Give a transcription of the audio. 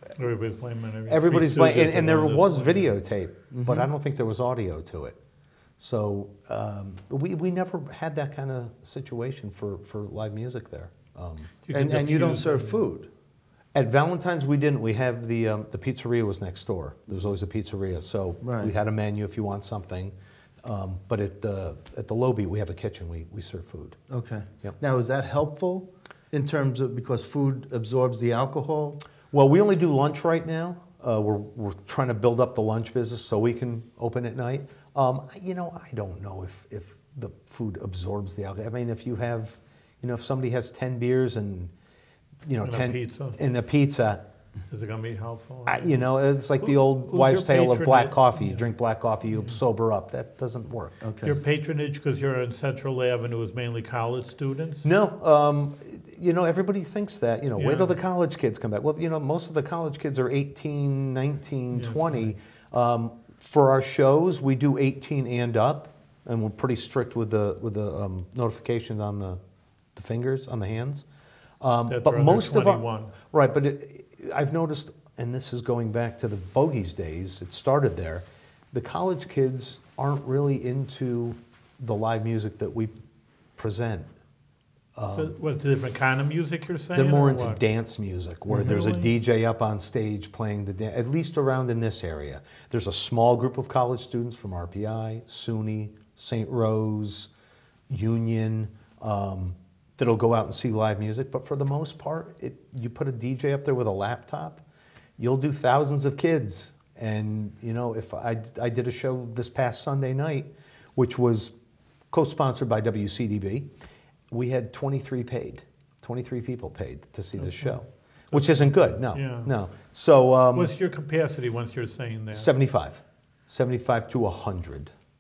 Everybody's blaming every- everybody's blaming, and, and there was videotape, but I don't think there was audio to it. So um, we, we never had that kind of situation for, for live music there. Um, and, and you don't serve food. At Valentine's, we didn't. We have the um, the pizzeria was next door. There was always a pizzeria, so Right. we had a menu if you want something. Um, but at the at the Low Beat, we have a kitchen. We we serve food. Okay. Yep. Now, is that helpful in terms of because food absorbs the alcohol? Well, we only do lunch right now. Uh, we're we're trying to build up the lunch business so we can open at night. Um, you know, I don't know if if the food absorbs the alcohol. I mean, if you have, you know, if somebody has ten beers and you know And a ten pizza. and a pizza. Is it going to be helpful? I, you know, it's like the old wives' your tale of black coffee. You drink black coffee, you sober up. That doesn't work. Okay. Your patronage, because you're in Central Avenue, is mainly college students? No, um, you know, everybody thinks that. You know, wait Yeah. till the college kids come back. Well, you know, most of the college kids are 18, 19, Yeah, 20. Um, for our shows, we do 18 and up, and we're pretty strict with the with the um, notifications on the, the fingers on the hands. Um, but they're under most of our, 21. right, but it, I've noticed, and this is going back to the Bogie's days. It started there. The college kids aren't really into the live music that we present. So what's the different kind of music you're saying? They're more into what? dance music, where there's a DJ up on stage playing the dance, at least around in this area. There's a small group of college students from RPI, SUNY, St. Rose, Union, um, that'll go out and see live music. But for the most part, it, you put a DJ up there with a laptop, you'll do thousands of kids. And, you know, if I, I did a show this past Sunday night, which was co-sponsored by WCDB, we had 23 paid, 23 people paid to see this show, which isn't good. No, Yeah. no. So um, What's your capacity once you're saying that? 75, 75 to 100.